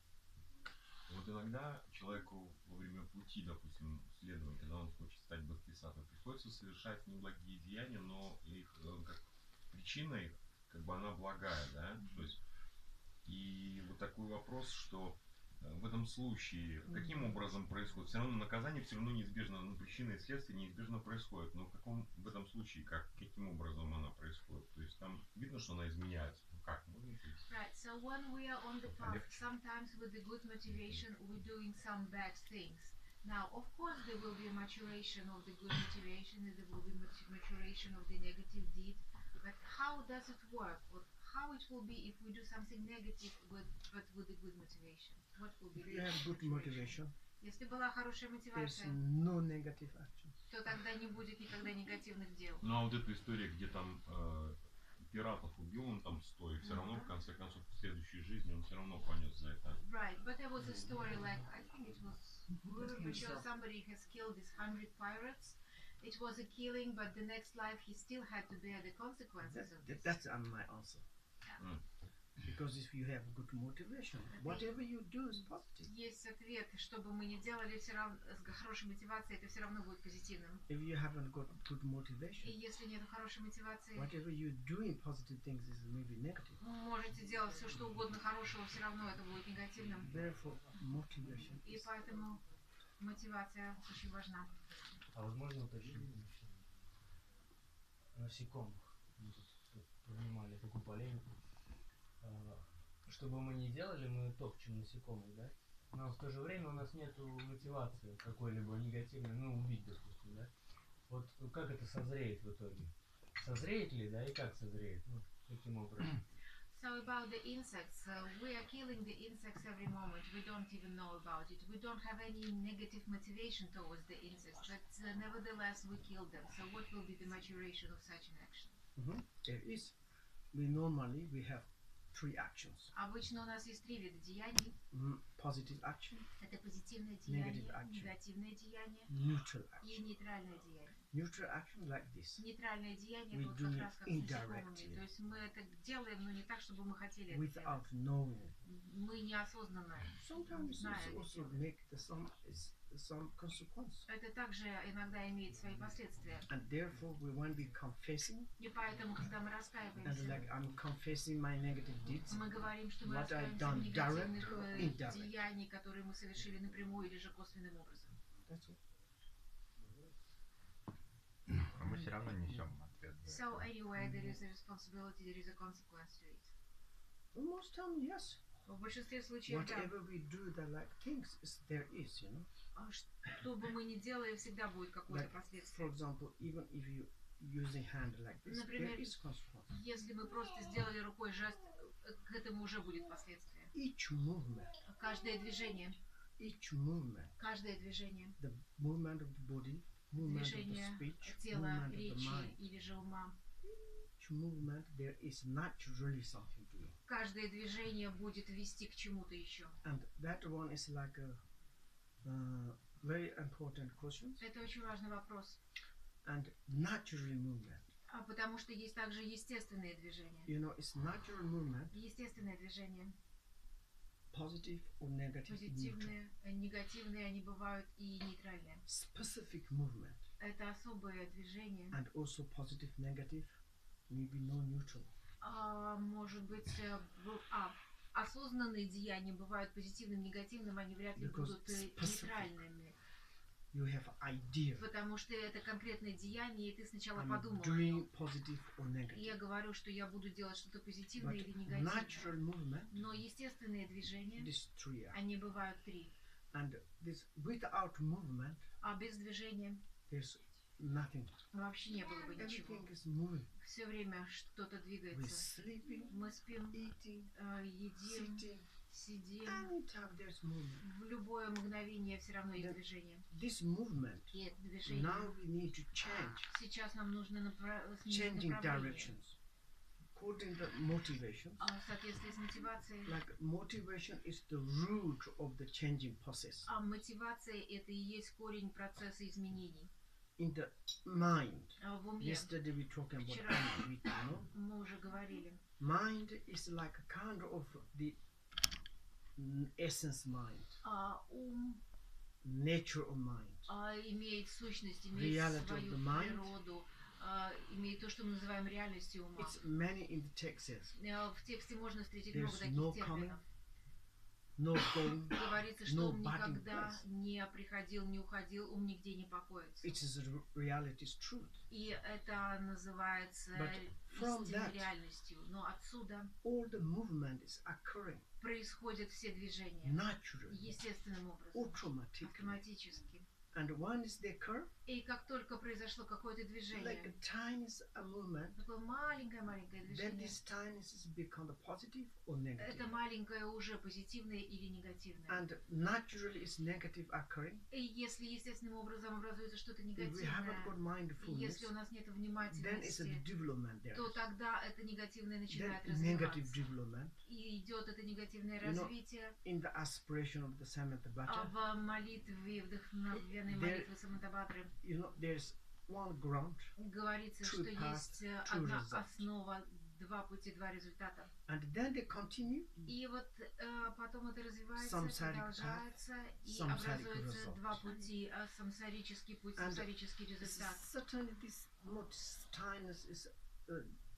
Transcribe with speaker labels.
Speaker 1: Вот иногда человеку во время пути, допустим, следования, когда он хочет стать бхактисатом, приходится совершать неблагие деяния, но их э, как причина их, как бы она благая, да? То есть и вот такой вопрос, что в этом случае каким образом происходит? Все равно наказание все равно неизбежно, ну, причина и следствие неизбежно происходит. Но в каком в этом случае как каким образом она происходит? То есть там видно, что она изменяется. Ну как?
Speaker 2: Right, so when we are on the path, sometimes with the good motivation, we're doing some bad things. Now, of course, there will be a maturation of the good motivation, and there will be mat- maturation of the negative deed. But how does it work? What, how it will be if we do something negative, with, but with a good motivation? What will be
Speaker 3: If
Speaker 2: the
Speaker 3: have good motivation,
Speaker 2: Если была хорошая мотивация,
Speaker 3: no negative action.
Speaker 2: то тогда не будет никогда негативных дел.
Speaker 1: Ну а вот эта история, где там э, пиратов убил он там сто, и все равно в конце концов в следующей жизни он все равно понес за это.
Speaker 2: Right, but there was a story like I think it was Sure somebody has killed these hundred pirates. It was a killing, but the next life he still had to bear the consequences
Speaker 3: That,
Speaker 2: of this.
Speaker 3: that's uh, my answer.
Speaker 1: Mm.
Speaker 3: Because if you have good motivation, whatever you do is positive.
Speaker 2: Есть ответ, что бы мы ни делали, все равно с хорошей мотивацией это все равно будет позитивным.
Speaker 3: If you haven't got good
Speaker 2: И
Speaker 3: motivation,
Speaker 2: если нет хорошей мотивации,
Speaker 3: whatever you doing positive things is maybe negative.
Speaker 2: можете делать все, что угодно хорошего, все равно это будет негативным.
Speaker 3: Therefore, motivation
Speaker 2: И поэтому мотивация очень важна.
Speaker 4: А возможно уточнить насекомых? Мы тут поднимали такую полемику. А, Что бы мы ни делали, мы топчем насекомых, да? Но в то же время у нас нет мотивации какой-либо негативной, ну, убить, допустим, да? Вот как это созреет в итоге? Созреет ли, да, и как созреет? Ну, каким образом?
Speaker 2: So about the insects, uh, we are killing the insects every moment. We don't even know about it. We don't have any negative motivation towards the insects, but uh, nevertheless we kill them. So what will be the maturation of such an action?
Speaker 3: Mhm. There is. We normally we have three actions:
Speaker 2: Обычно у нас есть три вида деяний.
Speaker 3: Positive action,
Speaker 2: Это позитивное деяние,
Speaker 3: Negative action.
Speaker 2: негативное деяние
Speaker 3: neutral
Speaker 2: и
Speaker 3: action.
Speaker 2: нейтральное деяние.
Speaker 3: Neutral action like this:
Speaker 2: Нейтральное деяние
Speaker 3: We
Speaker 2: вот
Speaker 3: do
Speaker 2: как раз как
Speaker 3: indirectly.
Speaker 2: То есть мы это делаем, но не так, чтобы мы хотели это делать.
Speaker 3: without knowing.
Speaker 2: Мы неосознанно.
Speaker 3: Sometimes
Speaker 2: Знаю,
Speaker 3: also make the some is some consequence.
Speaker 2: Это также иногда имеет свои последствия.
Speaker 3: And therefore, we want to be confessing.
Speaker 2: И поэтому, когда мы раскаиваемся, and
Speaker 3: like I'm confessing my negative deeds,
Speaker 2: мы говорим, что мы раскаиваемся в конкретных
Speaker 3: direct
Speaker 2: которые мы совершили напрямую или же косвенным образом.
Speaker 3: That's.
Speaker 5: Но мы все равно несем
Speaker 6: ответственность.
Speaker 2: So anyway, there is a responsibility, there is a consequence to it.
Speaker 3: Most time, yes.
Speaker 2: В большинстве случаев,
Speaker 3: Whatever да. we do, the like things there is, you know.
Speaker 2: А Что бы мы ни делали, всегда будет какое-то
Speaker 3: Like,
Speaker 2: последствие.
Speaker 3: for example, even if you using hand like this,
Speaker 2: Например,
Speaker 3: there is consequence.
Speaker 2: Если мы просто сделали рукой жест, э, к этому уже будет последствие.
Speaker 3: Each movement,
Speaker 2: Каждое движение,
Speaker 3: each movement,
Speaker 2: каждое движение,
Speaker 3: the movement of the body, movement of the
Speaker 2: движение
Speaker 3: speech,
Speaker 2: тела,
Speaker 3: movement of the
Speaker 2: речи
Speaker 3: mind,
Speaker 2: или же ума,
Speaker 3: each movement there is naturally something doing.
Speaker 2: каждое движение будет вести к чему-то еще.
Speaker 3: And that one is like a uh, very important question.
Speaker 2: Это очень важный вопрос.
Speaker 3: And natural movement,
Speaker 2: А потому что есть также естественные движения.
Speaker 3: you know, it's natural movement,
Speaker 2: Естественные движения,
Speaker 3: positive or negative, neutral.
Speaker 2: позитивные, э, негативные, они бывают и нейтральные.
Speaker 3: Specific movement,
Speaker 2: Это особые движения.
Speaker 3: and also positive, negative, maybe no neutral.
Speaker 2: А, может быть, э, а, осознанные деяния бывают позитивным, негативным, они вряд ли
Speaker 3: Because
Speaker 2: будут э, нейтральными.
Speaker 3: You have idea.
Speaker 2: Потому что это конкретное деяние, и ты сначала
Speaker 3: I'm
Speaker 2: подумал.
Speaker 3: doing positive or
Speaker 2: И
Speaker 3: negative.
Speaker 2: я говорю, что я буду делать что-то позитивное
Speaker 3: But
Speaker 2: или негативное. Но естественные движения,
Speaker 3: three
Speaker 2: они бывают три.
Speaker 3: And this without movement,
Speaker 2: А без движения
Speaker 3: there's.
Speaker 2: Вообще не было бы ничего. Все время что-то двигается. Мы спим, э, едим, сидим. В любое мгновение все равно есть движение.
Speaker 3: This movement,
Speaker 2: И это движение.
Speaker 3: now we need to change.
Speaker 2: Сейчас нам нужно напра- сменить
Speaker 3: Changing
Speaker 2: направление.
Speaker 3: directions. According to motivation,
Speaker 2: А,
Speaker 3: like motivation is the root of the changing process.
Speaker 2: А мотивация это и есть корень процесса изменений.
Speaker 3: in the mind. Yesterday we talked about mind, you know? Mind is like a kind of the essence mind. Nature of mind. Reality of the mind.
Speaker 2: имеет то, что мы называем реальностью ума.
Speaker 3: It's many in the
Speaker 2: тексте можно встретить
Speaker 3: There's
Speaker 2: много таких
Speaker 3: no
Speaker 2: терминов. Говорится, что ум
Speaker 3: budding
Speaker 2: никогда не приходил, не уходил, ум нигде не покоится.
Speaker 3: It is truth.
Speaker 2: И это называется истинной реальностью. Но отсюда
Speaker 3: All the movement is occurring
Speaker 2: происходят все движения
Speaker 3: naturally,
Speaker 2: естественным образом,
Speaker 3: automatically.
Speaker 2: автоматически.
Speaker 3: And once they occur,
Speaker 2: И как только произошло какое-то
Speaker 3: like
Speaker 2: движение,
Speaker 3: a a movement,
Speaker 2: такое маленькое-маленькое
Speaker 3: then
Speaker 2: движение,
Speaker 3: this tiny is become positive or
Speaker 2: это
Speaker 3: negative.
Speaker 2: маленькое уже позитивное или негативное.
Speaker 3: And naturally is negative occurring.
Speaker 2: И если естественным образом образуется что-то
Speaker 3: If we haven't got
Speaker 2: негативное,
Speaker 3: mindfulness,
Speaker 2: если у нас нет
Speaker 3: then it's a
Speaker 2: внимательности,
Speaker 3: development there.
Speaker 2: то тогда это негативное
Speaker 3: Then
Speaker 2: начинает
Speaker 3: negative
Speaker 2: развиваться.
Speaker 3: development
Speaker 2: И идет это негативное
Speaker 3: You know,
Speaker 2: развитие.
Speaker 3: in the aspiration of the Samantha
Speaker 2: А в молитве, вдохновенной молитвы Самантабадры
Speaker 3: You know, there's one ground,
Speaker 2: говорится,
Speaker 3: True
Speaker 2: что
Speaker 3: path,
Speaker 2: есть э,
Speaker 3: true
Speaker 2: одна
Speaker 3: result.
Speaker 2: основа, два пути, два результата.
Speaker 3: and then they continue.
Speaker 2: И вот э, потом это развивается,
Speaker 3: Samsaric
Speaker 2: продолжается, и
Speaker 3: samsaric
Speaker 2: образуется
Speaker 3: result.
Speaker 2: два пути, э, самсарический путь,
Speaker 3: And
Speaker 2: самсарический результат.
Speaker 3: Certainly, this not tiness is uh,